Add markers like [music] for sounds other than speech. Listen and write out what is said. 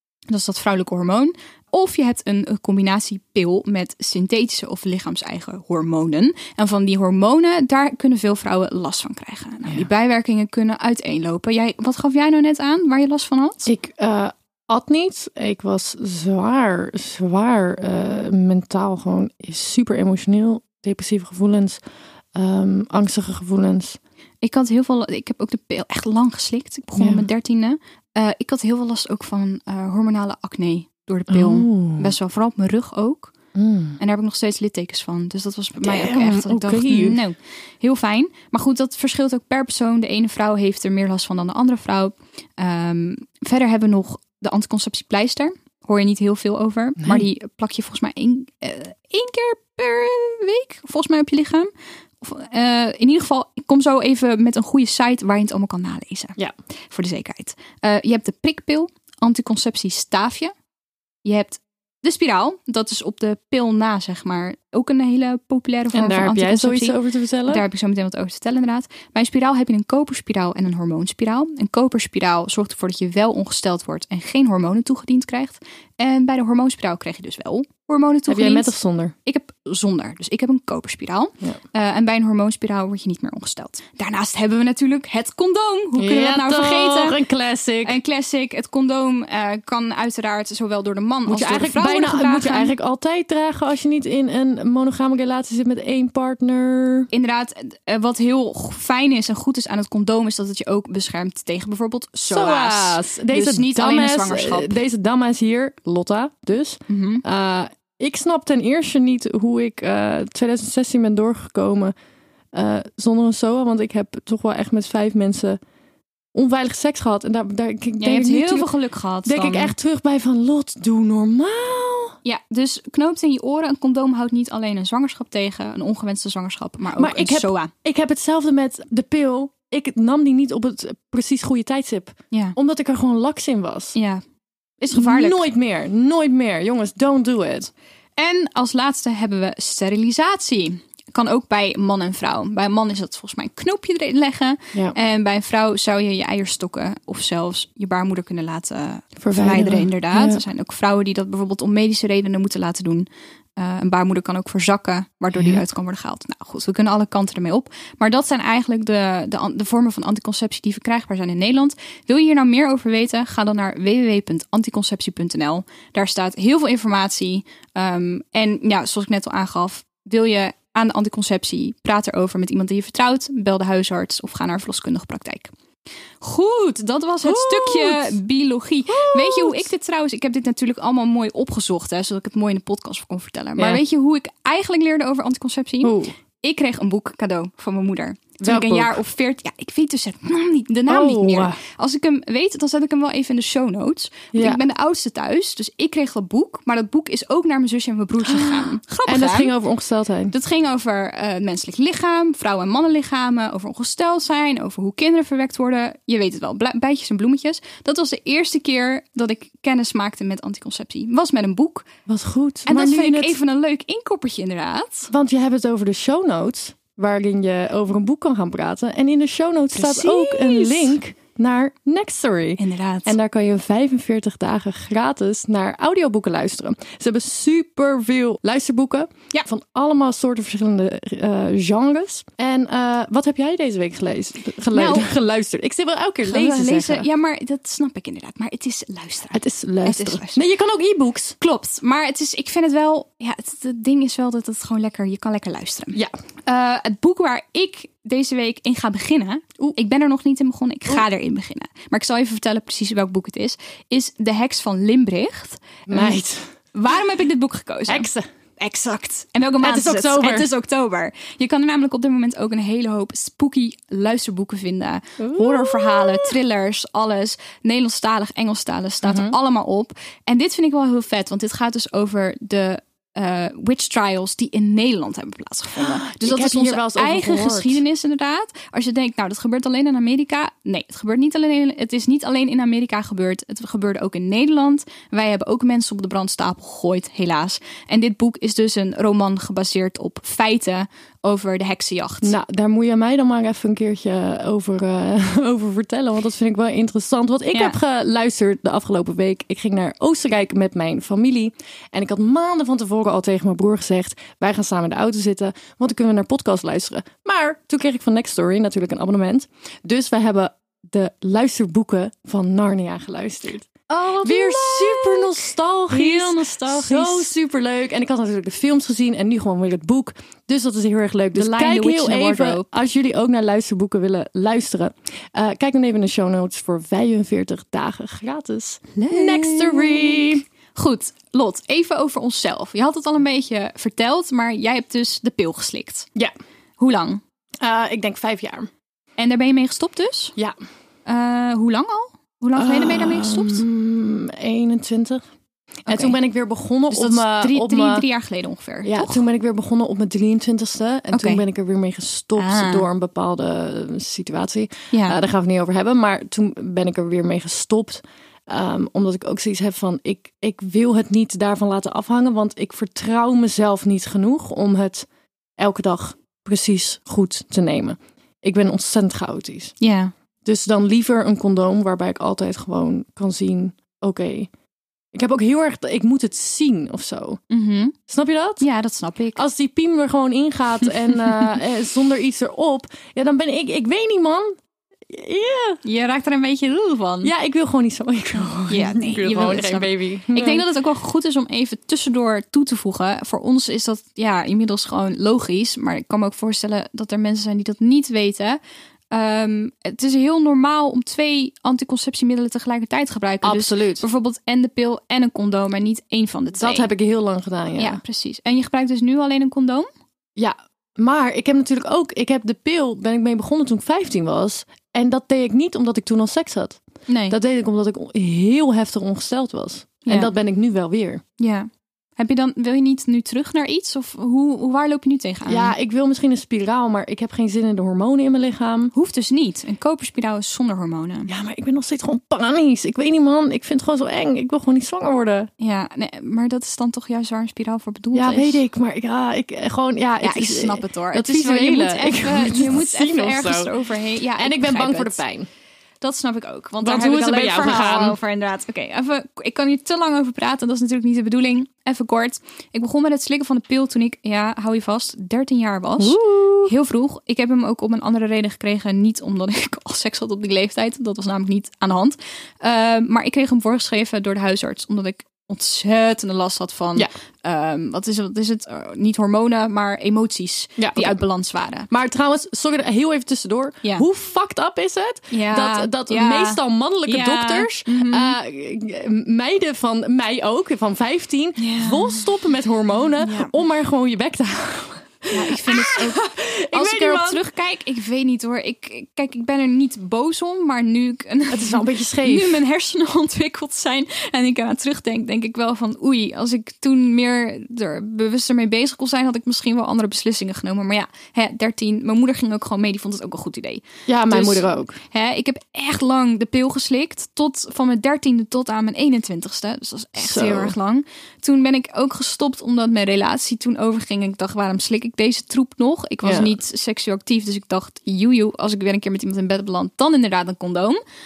Dat is dat vrouwelijke hormoon. Of je hebt een eh, combinatiepil met synthetische of lichaams-eigen hormonen. En van die hormonen, daar kunnen veel vrouwen last van krijgen. Nou, Die bijwerkingen kunnen uiteenlopen. Jij, wat gaf jij nou net aan waar je last van had? Ik eh, at niet. Ik was zwaar, zwaar eh, mentaal gewoon super emotioneel. Depressieve gevoelens, ehm, angstige gevoelens. Ik had heel veel. Ik heb ook de pil echt lang geslikt. Ik begon Ja. op mijn dertiende. Eh, ik had heel veel last ook van eh, hormonale acne door de pil. Oh. Best wel, vooral op mijn rug ook. Mm. En daar heb ik nog steeds littekens van. Dus dat was bij mij ook Damn, echt. dat Ik dacht, oké. nou, heel fijn. Maar goed, dat verschilt ook per persoon. De ene vrouw heeft er meer last van dan de andere vrouw. Ehm, verder hebben we nog de anticonceptiepleister. Hoor je niet heel veel over. Nee. Maar die plak je volgens mij één, eh, één keer per week. Volgens mij op je lichaam. Of, eh, in ieder geval, ik kom zo even met een goede site waar je het allemaal kan nalezen. Ja. Voor de zekerheid. Eh, je hebt de prikpil, anticonceptiestaafje. Je hebt de spiraal. Dat is op de pil na, zeg maar. Ook een hele populaire vorm En daar van heb jij anticonceptie. zoiets over te vertellen? Daar heb ik zo meteen wat over te vertellen, inderdaad. Bij een spiraal heb je een koperspiraal en een hormoonspiraal. Een koperspiraal zorgt ervoor dat je wel ongesteld wordt en geen hormonen toegediend krijgt. En bij de hormoonspiraal krijg je dus wel hormonen heb jij toegediend. met of zonder? Ik heb zonder, dus ik heb een koperspiraal. Ja. Eh, en bij een hormoonspiraal word je niet meer ongesteld. Daarnaast hebben we natuurlijk het condoom. Hoe kunnen we dat nou vergeten? Een classic. Een classic, het condoom eh, kan uiteraard zowel door de man moet als je, door de eigenlijk vrouw worden bijna, moet je gedragen. eigenlijk altijd dragen als je niet in een monogame relatie zit met één partner. Inderdaad, eh, wat heel g- fijn is en goed is aan het condoom... is dat het je ook beschermt tegen bijvoorbeeld SOA's. Zoals. Deze Dus niet alleen een dames- zwangerschap. eh, Deze dames hier, Lotta dus. Mhm. Eh, ik snap ten eerste niet hoe ik eh, 2016 ben doorgekomen eh, zonder een SOA. Want ik heb toch wel echt met vijf mensen onveilig seks gehad. En daar, daar ik denk Ja, je hebt ik nu heel terug- veel geluk gehad. denk dan. ik echt terug bij van Lot, doe normaal. Ja, dus knoopt in je oren. Een condoom houdt niet alleen een zwangerschap tegen, een ongewenste zwangerschap, maar ook Maar een ik heb- SOA. Ik heb hetzelfde met de pil. Ik nam die niet op het eh, precies goede tijdstip. Ja. Omdat ik er gewoon laks in was. ja, is gevaarlijk. Nooit meer. Nooit meer. Jongens, don't do it. En als laatste hebben we sterilisatie. Kan ook bij man en vrouw. Bij een man is dat volgens mij een knoopje erin leggen. Ja. En bij een vrouw zou je je eierstokken of zelfs je baarmoeder kunnen laten Verwijderen. verwijderen. Inderdaad. Ja. Er zijn ook vrouwen die dat bijvoorbeeld om medische redenen moeten laten doen. Eh, een baarmoeder kan ook verzakken, waardoor die Ja. uit kan worden gehaald. Nou goed, we kunnen alle kanten ermee op. Maar dat zijn eigenlijk de, de, an- de vormen van anticonceptie die verkrijgbaar zijn in Nederland. Wil je hier nou meer over weten? Ga dan naar www.anticonceptie.nl. Daar staat heel veel informatie. Ehm, en ja, zoals ik net al aangaf, wil je aan de anticonceptie, praat erover met iemand die je vertrouwt. Bel de huisarts of ga naar een verloskundige praktijk. Goed, dat was het Goed. stukje biologie. Weet je hoe ik dit trouwens... Ik heb dit natuurlijk allemaal mooi opgezocht, hè, zodat ik het mooi in de podcast kon vertellen. Maar Ja. weet je hoe ik eigenlijk leerde over anticonceptie? Oeh. Ik kreeg een boek cadeau van mijn moeder. Toen Welk ik een boek? jaar of veertien... Ja, ik weet dus het naam niet, de naam niet Oh. meer. Als ik hem weet, dan zet ik hem wel even in de show notes. Want Ja. ik ben de oudste thuis, dus ik kreeg dat boek. Maar dat boek is ook naar mijn zusje en mijn Ah, broertje gegaan. Grappig, En dat hè? ging over ongesteldheid. Dat ging over eh, het menselijk lichaam, vrouwen- en mannenlichamen, over ongesteld zijn, over hoe kinderen verwekt worden. Je weet het wel, bla- bijtjes en bloemetjes. Dat was de eerste keer dat ik kennis maakte met anticonceptie. Was met een boek. Wat goed. En maar dat nu vind je ik het- even een leuk inkoppertje inderdaad. Want je hebt het over de show notes, waarin je over een boek kan gaan praten. En in de show notes staat ook een Precies. link naar Nextory. Inderdaad. En daar kan je 45 dagen gratis naar audioboeken luisteren. Ze hebben superveel luisterboeken Ja. van allemaal soorten verschillende eh, genres. En eh, wat heb jij deze week gelezen? Gelu- Nou- [laughs] geluisterd. Ik zit wel elke keer Gaan we lezen, zeggen. Ja, maar dat snap ik inderdaad. Maar het is luisteren. Het is luisteren. luisteren. Nee, je kan ook e-books. Klopt, maar het is, ik vind het wel. Ja, het, het ding is wel dat het gewoon lekker. Je kan lekker luisteren. Ja. Eh, het boek waar ik deze week in ga beginnen. Ik ben er nog niet in begonnen. Ik ga erin beginnen. Maar ik zal even vertellen precies welk boek het is. Is De Heks van Limbricht. Meid. Waarom heb ik dit boek gekozen? Heksen. Exact. En welke maand is oktober. Het is oktober. Je kan namelijk op dit moment ook een hele hoop spooky luisterboeken vinden. Horrorverhalen, thrillers, alles. Nederlandstalig, Engelstalig staat Mhm. er allemaal op. En dit vind ik wel heel vet, want dit gaat dus over de eh, witch trials die in Nederland hebben plaatsgevonden. Dus dat Ah, heb is hier onze wel eens over eigen gehoord. geschiedenis inderdaad. Als je denkt, nou dat gebeurt alleen in Amerika. Nee, het gebeurt niet alleen. Het is niet alleen in Amerika gebeurd. Het gebeurde ook in Nederland. Wij hebben ook mensen op de brandstapel gegooid, helaas. En dit boek is dus een roman gebaseerd op feiten over de heksenjacht. Nou, daar moet je mij dan maar even een keertje over, eh, [laughs] over vertellen. Want dat vind ik wel interessant. Wat ik Ja. heb geluisterd de afgelopen week. Ik ging naar Oostenrijk met mijn familie. En ik had maanden van tevoren al tegen mijn broer gezegd... wij gaan samen in de auto zitten, want dan kunnen we naar podcast luisteren. Maar toen kreeg ik van Next Story natuurlijk een abonnement. Dus we hebben de luisterboeken van Narnia geluisterd. oh, Weer super nostalgisch. Heel nostalgisch. Zo super leuk. En ik had natuurlijk de films gezien en nu gewoon weer het boek. Dus dat is heel erg leuk. Dus The Lion, kijk the Witch heel and the even, Wardrobe. als jullie ook naar luisterboeken willen luisteren. eh, kijk dan even in de show notes voor 45 dagen gratis. Next to read. Goed, Lot, even over onszelf. Je had het al een beetje verteld, maar jij hebt dus de pil geslikt. Ja, Hoe lang? eh, ik denk vijf jaar. En daar ben je mee gestopt dus? Ja. Eh, hoe lang al? Hoe lang geleden ben je daarmee gestopt? Mm, 21. En Oké. toen ben ik weer begonnen dus op dat is mijn- drie, op drie, mijn- drie jaar geleden ongeveer, Ja, toch? toen ben ik weer begonnen op mijn 23ste. En toen Oké. ben ik er weer mee gestopt Ah. door een bepaalde eh, situatie. Ja. Eh, daar gaan we het niet over hebben. Maar toen ben ik er weer mee gestopt. Ehm, omdat ik ook zoiets heb van, ik, ik wil het niet daarvan laten afhangen. Want ik vertrouw mezelf niet genoeg om het elke dag precies goed te nemen. Ik ben ontzettend chaotisch. ja. Dus dan liever een condoom waarbij ik altijd gewoon kan zien, oké. Ik heb ook heel erg, ik moet het zien of zo. Mhm. Snap je dat? ja, dat snap ik. Als die piem er gewoon ingaat en eh, [laughs] eh, zonder iets erop. Ja, dan ben ik, ik weet niet man. Ja. Je raakt er een beetje ruw van. Ja, ik wil gewoon niet zo. [laughs] Ik wil gewoon, Hm? Ja, nee, ik wil je wil gewoon het, geen snap ik. baby. Ik denk dat het ook wel goed is om even tussendoor toe te voegen. Voor ons is dat ja, inmiddels gewoon logisch. Maar ik kan me ook voorstellen dat er mensen zijn die dat niet weten. Ehm, het is heel normaal om twee anticonceptiemiddelen tegelijkertijd te gebruiken. Absoluut. Dus bijvoorbeeld en de pil en een condoom, maar niet één van de twee. dat heb ik heel lang gedaan, ja. Ja, ja. precies. En je gebruikt dus nu alleen een condoom? Maar ik heb natuurlijk ook, ik heb de pil, ben ik mee begonnen toen ik 15 was. En dat deed ik niet omdat ik toen al seks had. Nee. Dat deed ik omdat ik on- heel heftig ongesteld was. En Ja. dat ben ik nu wel weer. Ja. Heb je dan, wil je niet nu terug naar iets? Of hoe, hoe- waar loop je nu tegenaan? Ja, ik wil misschien een spiraal, maar ik heb geen zin in de hormonen in mijn lichaam. Hoeft dus niet. Een koperspiraal is zonder hormonen. Ja, maar ik ben nog steeds gewoon panisch. Ik weet niet, man. Ik vind het gewoon zo eng. Ik wil gewoon niet zwanger worden. Ja, nee, maar dat is dan toch juist waar een spiraal voor bedoeld Ja, is? weet ik. Maar ik, ja, ik eh, gewoon, ja. Ja, het ik is- eh, snap het hoor. dat het is wel, je moet visuele. [laughs] Ik even, moet je het moet zien even of ergens zo. overheen. Ja, En ik ben begrijp bang voor de het. pijn. Dat snap ik ook. Want, Want daar hoe heb is ik het alleen bij jou verhaal gegaan? over inderdaad. Oké, even. ik kan hier te lang over praten. Dat is natuurlijk niet de bedoeling. Even kort. Ik begon met het slikken van de pil toen ik, ja, hou je vast, 13 jaar was. Heel vroeg. Ik heb hem ook om een andere reden gekregen. Niet omdat ik [laughs] al seks had op die leeftijd. Dat was namelijk niet aan de hand. Eh, maar ik kreeg hem voorgeschreven door de huisarts. Omdat ik ontzettende last had van... Ja. ehm, wat, is, het- wat is het? Eh, niet hormonen, maar emoties Ja, die oké. uit balans waren. Maar trouwens, sorry, heel even tussendoor. Ja. Hoe fucked up is het Ja, dat, dat ja. meestal mannelijke Ja. dokters, eh, meiden van mij ook, van 15, vol stoppen met hormonen Ja. om maar gewoon je bek te houden. Ja, ik vind het ook. als Ah! weet ik niet, erop man. terugkijk, ik weet niet hoor. Ik, ik- kijk, ik ben er niet boos om, maar nu ik [laughs] Het is wel een beetje [laughs] scheef. nu mijn hersenen ontwikkeld zijn en ik eraan terugdenk, denk ik wel van oei, als ik toen meer er bewuster mee bezig kon zijn, had ik misschien wel andere beslissingen genomen. Maar ja, hè, 13, mijn moeder ging ook gewoon mee, die vond het ook een goed idee. Ja, mijn Dus- moeder ook. Hè, ik heb echt lang de pil geslikt. Tot van mijn dertiende tot aan mijn 21ste. Dus dat is echt Zo. heel erg lang. Toen ben ik ook gestopt omdat mijn relatie toen overging. En ik dacht, waarom slik ik deze troep nog? Ik was Ja. niet seksueel actief. Dus ik dacht, joejoe, als ik weer een keer met iemand in bed beland, dan inderdaad een condoom.